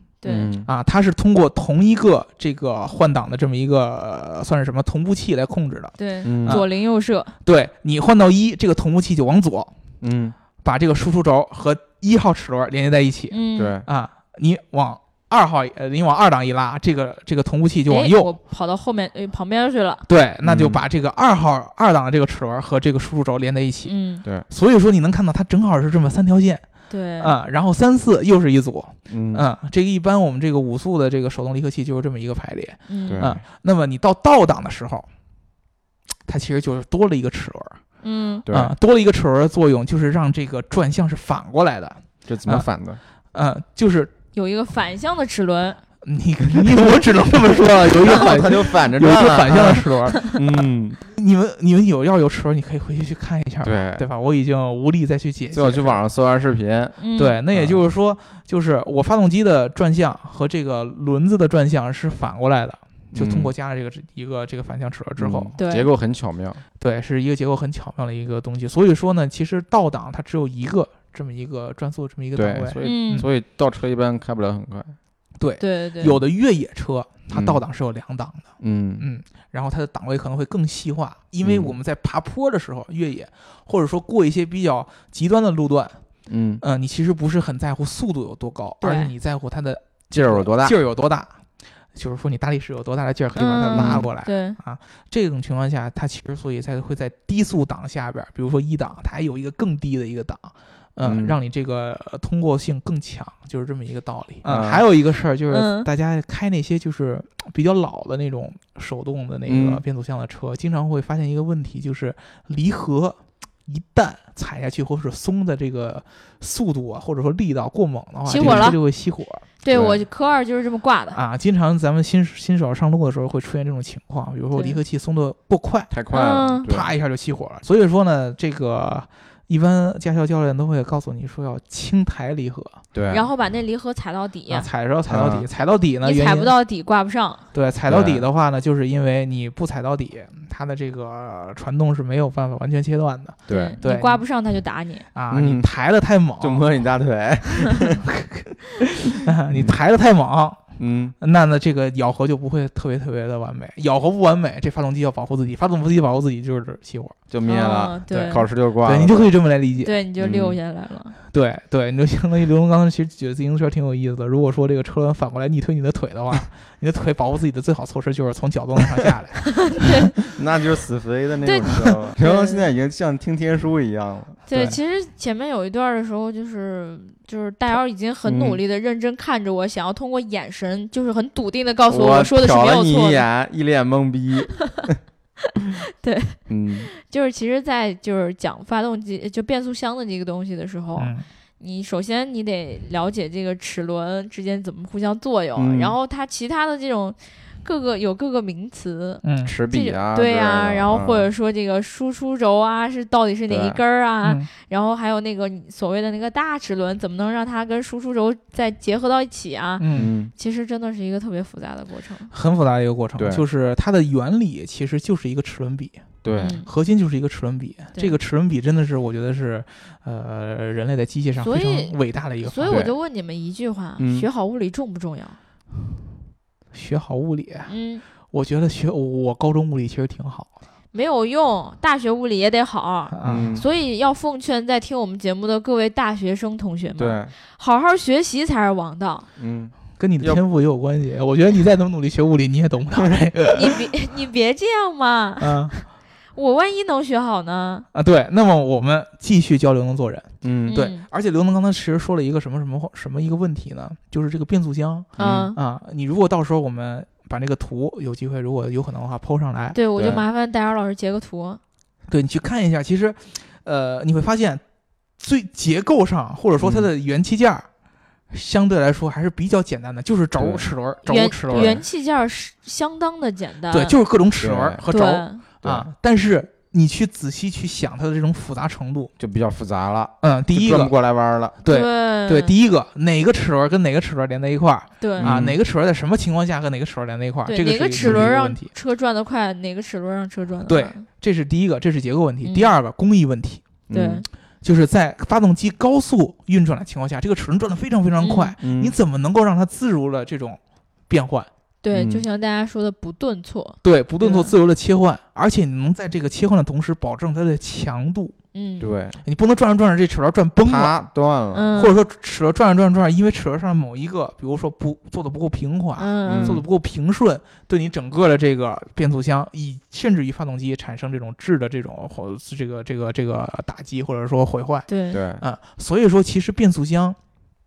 对嗯啊，它是通过同一个这个换挡的这么一个、呃算是什么同步器来控制的。对，嗯左邻右舍，对你换到一，这个同步器就往左，嗯把这个输出轴和一号齿轮连接在一起嗯，对啊。你往二号，呃，你往二档一拉，这个这个同步器就往哎右。我跑到后面哎旁边去了，对，那就嗯把这个二号二档的这个齿轮和这个输出轴连在一起，嗯，所以说你能看到它正好是这么三条线对，啊、然后三四又是一组，嗯嗯，这个一般我们这个五速的这个手动离合器就是这么一个排列，嗯对嗯，那么你到倒档的时候，它其实就是多了一个齿轮儿，嗯对，啊、多了一个齿轮儿的作用就是让这个转向是反过来的，这怎么啊 反的？嗯，就是有一个反向的齿轮， 你你我只能这 么说啊了，有一个反他就反着有一转个了啊反向的齿 轮儿，嗯，你们你们有要有齿轮儿，你可以回去去看一下，对对吧？我已经无力再去解释，最好去网上搜下视频。嗯，对，那也嗯就是说，就是我发动机的转向和这个轮子的转向是反过来的，就通过加了这个一个这个反向齿轮之后，嗯对结构很巧妙。对，是一个结构很巧妙的一个东西。所以说呢，其实倒档它只有一个这么一个转速这么一个对档，位，所以嗯，所以倒车一般开不了很快。对。对对，有的越野车，它嗯倒档是有两档的，嗯嗯，然后它的档位可能会更细化，因为嗯我们在爬坡的时候，越野或者说过一些比较极端的路段，嗯，呃，你其实不是很在乎速度有多高，而是对你在乎它的劲儿有多大？劲儿有多大，就是说你大力士有多大的劲儿可以把它拉嗯过来。对，这种情况下，它其实所以才会在低速档下边儿，比如说一档，它还有一个更低的一个档。嗯，嗯让你这个呃通过性更强，就是这么一个道理。嗯还有一个事儿就是，嗯大家开那些就是比较老的那种手动的那个嗯变速箱的车，经常会发现一个问题，就是离合一旦踩下去或者松的这个速度啊，或者说力道过猛的话，熄这火个车了就会熄火。对对我科二就是这么挂的，啊，经常咱们新新手上路的时候会出现这种情况，比如说对离合器松的过快，太快了嗯，对啪一下就熄火了。所以说呢，这个一般驾校教练都会告诉你说要轻抬离合，对，然后把那离合踩到底，啊，踩着踩到底，踩到底呢，你原踩因不到底挂不上，对，踩到底对的话呢，就是因为你不踩到底，它的这个传动是没有办法完全切断的对，对你挂不上他就打你，啊。嗯你抬的太猛，就摸你大腿。 你抬的太猛。嗯，那呢，这个咬合就不会特别特别的完美，咬合不完美，这发动机要保护自己，发动机保护自己就是熄火。就灭了嗯，对考试就挂了。对你就可以这么来理解。对，你就溜嗯下来了，对对，你就相当于刘龙刚才其实觉得自行车挺有意思的。如果说这个车轮反过来逆推你的腿的话，你的腿保护自己的最好措施就是从脚蹬子上下来。那就是死飞的那对种车了。然后现在已经像听天书一样了。对其实前面有一段的时候，就是就是大姚已经很努嗯力的认真看着我，想要通过眼神，就是很笃定的告诉我我说的是瞟没了有你错一的，。眼，一脸懵逼 对， 嗯，就是其实，在就是讲发动机就变速箱的这个东西的时候，嗯，你首先你得了解这个齿轮之间怎么互相作用，嗯然后它其他的这种各个有各个名词。嗯这持笔个啊，对呀、呀、然后或者嗯说这个输出轴啊，是到底是哪一对根儿啊？嗯然后还有那个你所谓的那个大齿轮，怎么能让它跟输出轴再结合到一起啊？嗯，嗯，其实真的是一个特别复杂的过程。很复杂的一个过程，对就是它的原理其实就是一个齿轮比，对，嗯核心就是一个齿轮比。这对个齿轮比真的是我觉得是，呃，人类在机械上所非以常伟大的一个所发以明。我就问你们一句话：嗯学好物理重不重要？学好物理，嗯，我觉得学我高中物理其实挺好的。没有用，大学物理也得好。啊，嗯，所以要奉劝在听我们节目的各位大学生同学们，对，好好学习才是王道。嗯，跟你的要天赋也有关系。我觉得你再怎么努力学物理，你也懂不了这 个。你 别你别这样嘛，嗯我万一能学好呢？啊，对。那么我们继续教刘能做人。嗯，对嗯，而且刘能刚才其实说了一个什么什么什么一个问题呢？就是这个变速箱嗯，啊，你如果到时候我们把那个图有机会，如果有可能的话抛上来，对，我就对麻烦戴尔老师截个图。对你去看一下，其实，呃，你会发现最结构上或者说它的嗯元器件儿相对来说还是比较简单的，就是轴对齿轮儿、轴元齿轮儿，元器件是相当的简单，对，就是各种齿轮儿和对轴啊。但是你去仔细去想它的这种复杂程度，就比较复杂了，嗯，第就一转不个，过来弯儿了，对对对，第一个哪个齿轮儿跟哪个齿轮儿连在一块儿？对啊，嗯哪个齿轮在什么情况下和哪个齿轮连在一块儿，对这个哪啊个是齿轮是一个让问题，车转得快，哪个齿轮让车转得对慢这是第一个，这是结构问题。第嗯二个工艺问题，嗯嗯对，就是在发动机高速运转的情况下，这个齿轮转得非常非常快，嗯，你怎么能够让它自如了这种变换？对，嗯就像大家说的不顿挫，对，不顿挫对啊自由的切换，而且你能在这个切换的同时保证它的强度，嗯，对，你不能转着转着这齿轮转崩了。它断了，嗯，或者说齿轮转着转着转着，因为齿轮上某一个，比如说不做的不够平滑，嗯做的嗯啊不够平顺，对你整个的这个变速箱以甚至于发动机产生这种质的这种或这个这个这个打击或者说毁坏嗯对对，啊、所以说其实变速箱